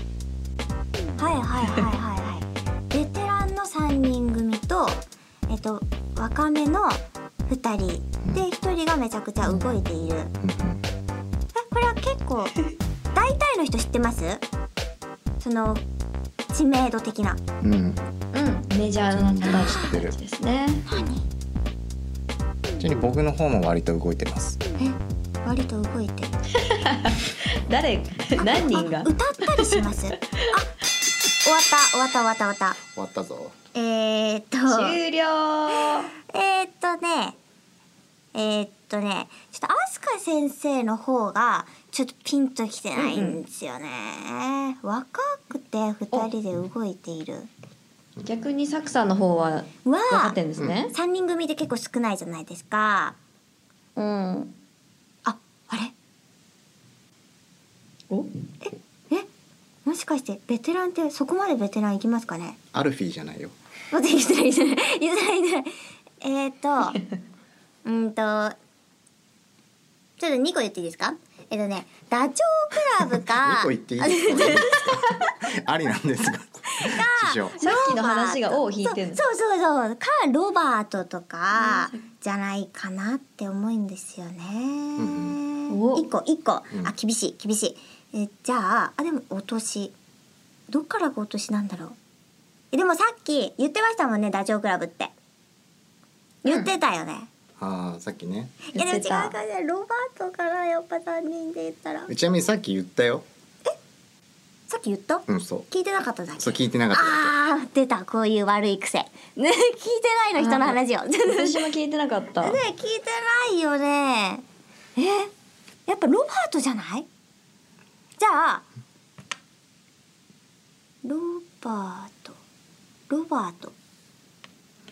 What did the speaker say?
はいはいはいはいはいベテランの3人組とえっと若めの2人で1人がめちゃくちゃ動いているうんうんえこれは結 構大体の人知ってますその知名度的なううん、んメジャーな方全然知ってですねちなみに僕の方も割と動いてます。え割と動いてる誰 何人あが歌ったりします あ終わった終わった終わった終わった終わったぞ。えー、っと終え了ー、っとねえー、っとねちょっとアスカ先生の方がちょっとピンときてないんですよね、若くて2人で動いている逆にサクさんの方はわ分かあってんですね3人組で結構少ないじゃないですかうん、ああれおえもしかしてベテランってそこまでベテランいきますかねアルフィーじゃないよ。待って言ってない言ってない言ってない言ってないえ ー、っとうんとちょっと2個言っていいですかえっとねダチョウ倶楽部か 二個言っていいですか。ありなんですか。師匠。さっきの話が尾を引いてんのそうそうそうそうかロバートとかじゃないかなって思うんですよね。んお一個一個、うんあ厳しい厳しい。えじゃああでもお年どっからがお年なんだろう。えでもさっき言ってましたもんねダチョウ倶楽部って言ってたよね。ああ、さっきね。いやでも違言っうかてたらロバートからやっぱ三人で言ったらちなみにさっき言ったよ。さっき言った、うん、そう。聞いてなかっただけ。そう聞いてなかっただけ。ああ出たこういう悪い癖。 ね聞いてないの人の話を。 私も聞いてなかったね聞いてないよねえやっぱロバートじゃないじゃあロバートロバート